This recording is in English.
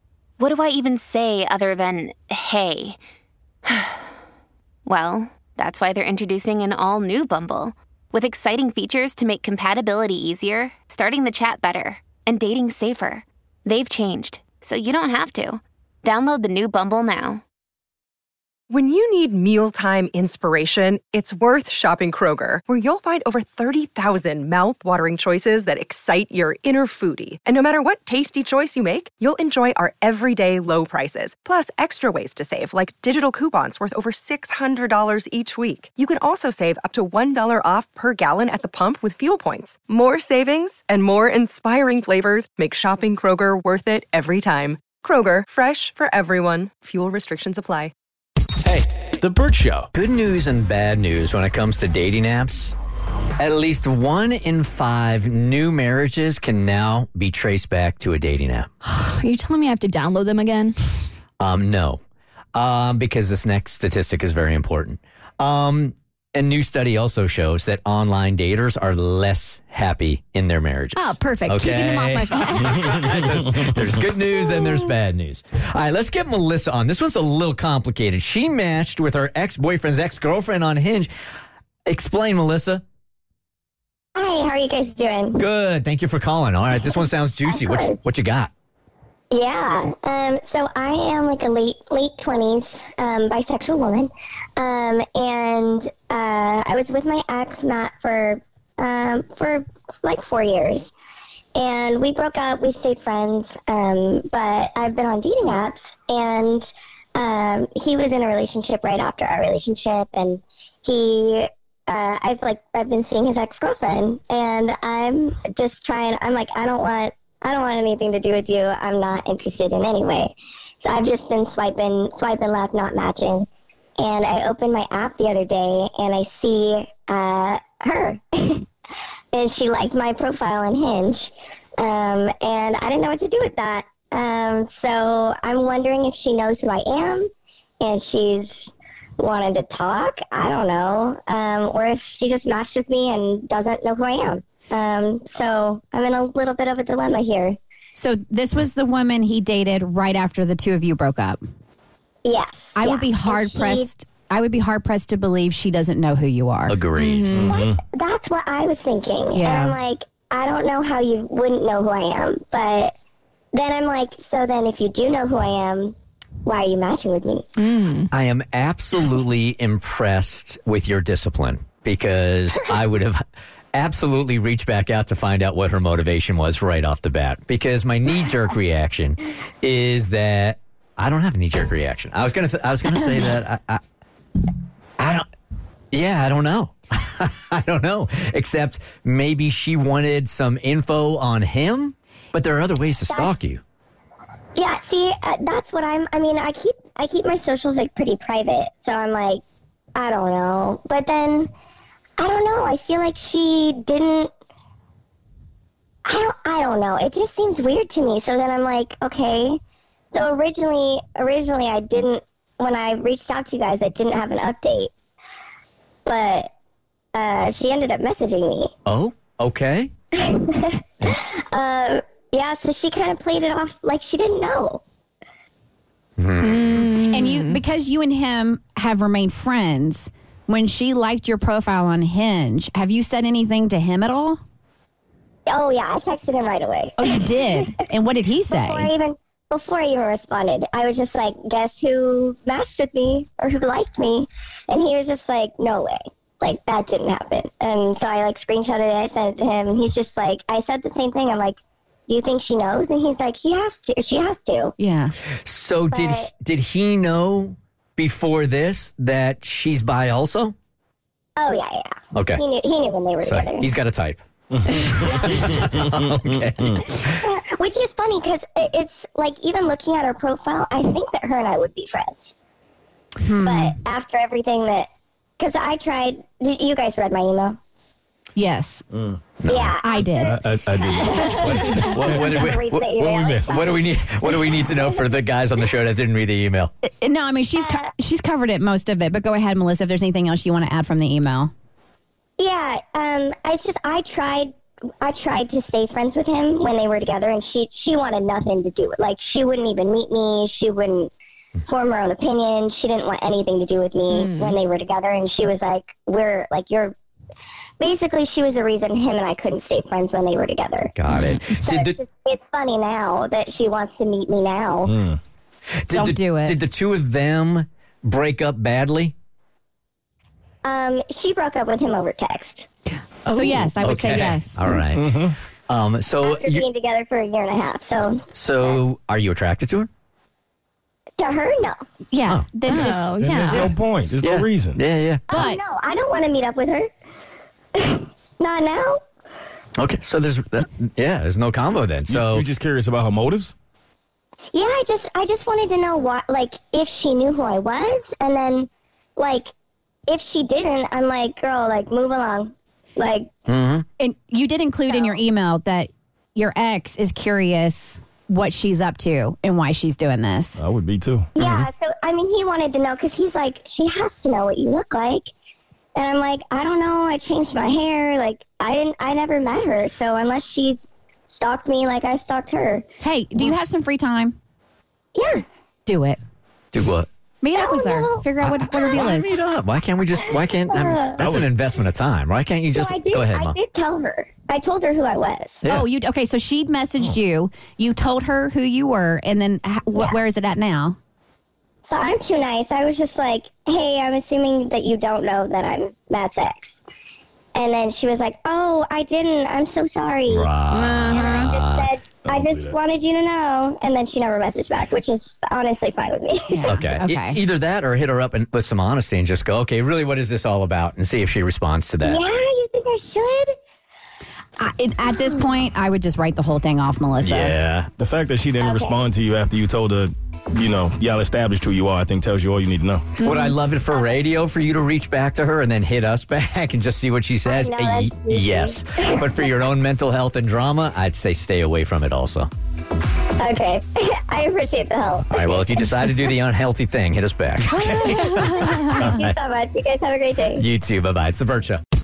what do I even say other than hey? well, that's why they're introducing an all new Bumble with exciting features to make compatibility easier, starting the chat better, and dating safer. They've changed, so you don't have to. Download the new Bumble now. When you need mealtime inspiration, it's worth shopping Kroger, where you'll find over 30,000 mouthwatering choices that excite your inner foodie. And no matter what tasty choice you make, you'll enjoy our everyday low prices, plus extra ways to save, like digital coupons worth over $600 each week. You can also save up to $1 off per gallon at the pump with fuel points. More savings and more inspiring flavors make shopping Kroger worth it every time. Kroger, fresh for everyone. Fuel restrictions apply. Hey, The Burt Show. Good news and bad news when it comes to dating apps. At least one in five new marriages can now be traced back to a dating app. Are you telling me I have to download them again? Um, no, um, because this next statistic is very important. Um, a new study also shows that online daters are less happy in their marriages. Ah, Oh, perfect. Keeping them off my phone. So there's good news and there's bad news. All right, let's get Melissa on. This one's a little complicated. She matched with her ex boyfriend's ex girlfriend on Hinge. Explain, Melissa. Hi, how are you guys doing? Good. Thank you for calling. All right, this one sounds juicy. What you, what you got? Yeah. Um, so I am like a late late twenties um, bisexual woman, um, and uh, I was with my ex Matt for um, for like four years, and we broke up. We stayed friends, um, but I've been on dating apps, and um, he was in a relationship right after our relationship, and he uh, I've like I've been seeing his ex girlfriend, and I'm just trying. I'm like I don't want I don't want anything to do with you. I'm not interested in anyway. So I've just been swiping swiping left, not matching. And I opened my app the other day, and I see uh, her, and she liked my profile on Hinge, um, and I didn't know what to do with that. Um, so I'm wondering if she knows who I am, and she's wanted to talk. I don't know. Um, or if she just matched with me and doesn't know who I am. Um, so I'm in a little bit of a dilemma here. So this was the woman he dated right after the two of you broke up. Yes. I would be yes. hard And she- pressed. I would be hard pressed to believe she doesn't know who you are. Agreed. Mm-hmm. That's what I was thinking. Yeah. And I'm like, I don't know how you wouldn't know who I am. But then I'm like, so then if you do know who I am, why are you matching with me? I am absolutely impressed with your discipline because I would have absolutely reached back out to find out what her motivation was right off the bat. Because my knee jerk reaction is that I don't have a knee jerk reaction. I was gonna th- I was gonna say that I, I I don't yeah I don't know. I don't know. Except maybe she wanted some info on him, but there are other ways to stalk you. Yeah, see, uh, that's what I'm. I mean, I keep I keep my socials like pretty private, so I'm like, I don't know. But then, I don't know. I feel like she didn't. I don't. I don't know. It just seems weird to me. So then I'm like, okay. So originally, originally I didn't. When I reached out to you guys, I didn't have an update. But uh, she ended up messaging me. Oh, okay. Uh, yeah, so she kind of played it off like she didn't know. And Mm-hmm. you because you and him have remained friends, when she liked your profile on Hinge, have you said anything to him at all? Oh yeah, I texted him right away. Oh, you did. and what did he Before I say? even before I even responded, I was just like, "Guess who matched with me or who liked me?" And he was just like, "No way." Like that didn't happen. And so I like screenshotted it, I sent it to him, and he's just like, "I said the same thing." I'm like, "Do you think she knows?" And he's like, "He has to. She has to." Yeah. So did he, did he know before this that she's bi also? Oh yeah, yeah. Okay. He knew. He knew when they were So together. he's got a type. Which is funny because it's like even looking at her profile, I think that her and I would be friends. Hmm. But after everything that, because I tried, you guys read my email. Yes, Yeah. I did. I, I do. What, what, did we, Read the what, What we email. missed? what do we need? What do we need to know for the guys on the show that didn't read the email? no, I mean she's co- she's covered it most of it. But go ahead, Melissa. If there's anything else you want to add from the email, Yeah, um, I just I tried I tried to stay friends with him when they were together, and she she wanted nothing to do with. Like she wouldn't even meet me. She wouldn't form her own opinion. She didn't want anything to do with me when they were together, and she was like, "We're like you're." Basically, she was the reason him and I couldn't stay friends when they were together. Got it. Did the, It's, just, it's funny now that she wants to meet me now. did Don't the, do it. Did the two of them break up badly? Um, she broke up with him over text Oh. so yes, I would say Okay. yes. All right. Mm-hmm. Um, so, after you, being together for a year and a half. So so are you attracted to her? to her, no. Yeah, then just Oh, Then yeah. There's no point. There's no reason. Yeah, yeah. Oh, but no, I don't want to meet up with her. Not now. Okay. So there's, uh, yeah, there's no combo then. So So you're just curious about her motives? Yeah, I just I just wanted to know what like if she knew who I was, and then like if she didn't, I'm like, girl, like move along. Like and you did include in your email that your ex is curious what she's up to and why she's doing this. I would be too. yeah. So I mean, he wanted to know because he's like, she has to know what you look like, and I'm like, I don't know. I changed my hair. Like I didn't. I never met her. So unless she stalked me like I stalked her, Hey, do you have some free time? yeah. Do it. do what? Meet up with her. no. Figure out what, what her deal Why is. meet up? Why can't we just? Why can't? I mean, that's an investment of time. Why can't you just So Uh, I did. go ahead, I mom? did tell her. I told her who I was. Oh, you okay? So she messaged Oh. you. You told her who you were, and then h- wh- where is it at now? So I'm too nice. I was just like, hey, I'm assuming that you don't know that I'm Matt's ex. And then she was like, oh, I didn't. I'm so sorry. Right. I just, said, I don't believe just it. wanted you to know. And then she never messaged back, which is honestly fine with me. Yeah. Okay. E- Okay. either that or hit her up and with some honesty and just go, okay, really, what is this all about? And see if she responds to yeah, that. you think I should? I, it- at this point, I would just write the whole thing off, Melissa. Yeah. The fact that she didn't respond to you after you told her, you know, y'all established who you are, I think tells you all you need to know. Would I love it for radio for you to reach back to her and then hit us back and just see what she says? know, Eh, that's y- easy. yes. But for your own mental health and drama, I'd say stay away from it also. All Okay. I appreciate the help. right. Well, if you decide to do the unhealthy thing, hit us back. Okay. Thank you so much. You guys have a great day. you too. Bye bye. It's the Bird Show.